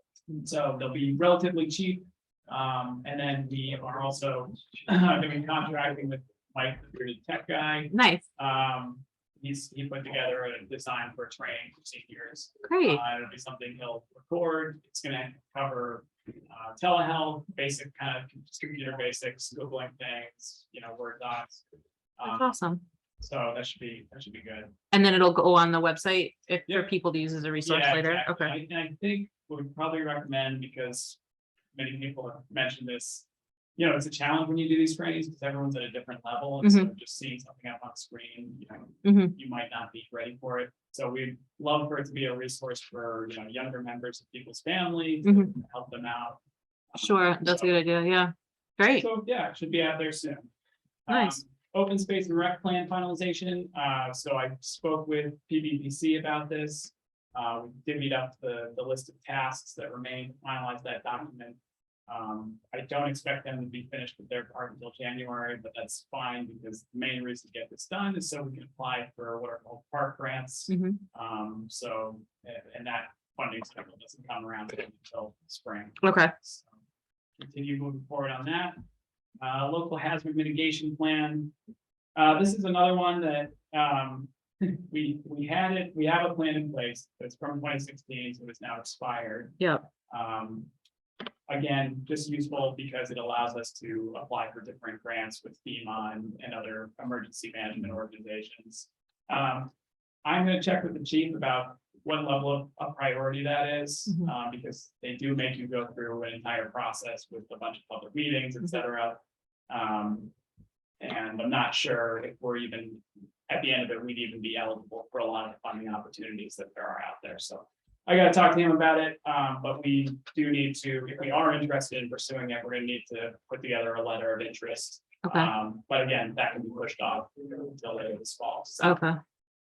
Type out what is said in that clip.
So they'll be relatively cheap. Um, and then we are also doing contracting with Mike, the tech guy. nice, Um, he's, he put together a design for training for seniors. Uh, great, it'll be something he'll record. It's gonna cover, uh, telehealth, basic kind of computer basics, Googling things, you know, Word docs. that's Um, awesome. so that should be, that should be good. And then it'll go on the website if for Yeah. people to use as a resource Yeah, later, exactly. okay, I- And I think what we probably recommend, because many people have mentioned this, you know, it's a challenge when you do these trainings, because everyone's at a different level, and so Mm-hmm. just seeing something up on screen, you know, Mhm. you might not be ready for it. So we'd love for it to be a resource for, you know, younger members of people's families, Mhm. help them out. Um, sure, that's a So- good idea, yeah. Great, so, yeah, it should be out there soon. Nice. Um, Open space and rec plan finalization, uh, so I spoke with PBPC about this. Uh, we divvied up the, the list of tasks that remain, finalized that document. Um, I don't expect them to be finished with their part until January, but that's fine, because the main reason to get this done is so we can apply for what are called park grants. hmm Um, so, and- and that funding cycle doesn't come around until spring. okay, So, Continue moving forward on that. Uh, local hazard mitigation plan. Uh, this is another one that, um, we, we had it, we have a plan in place that's from twenty sixteen, so it's now expired. Yep. Um, again, just useful because it allows us to apply for different grants with FEMA and, and other emergency management organizations. Um, I'm gonna check with the chief about what level of, of priority that is, Mhm. um, because they do make you go through an entire process with a bunch of public meetings, et cetera. Um, and I'm not sure if we're even, at the end of it, we'd even be eligible for a lot of funding opportunities that there are out there, so. I gotta talk to him about it, um, but we do need to, if we are interested in pursuing it, we're gonna need to put together a letter of interest. okay, Um, but again, that can be pushed off until later this fall, so okay,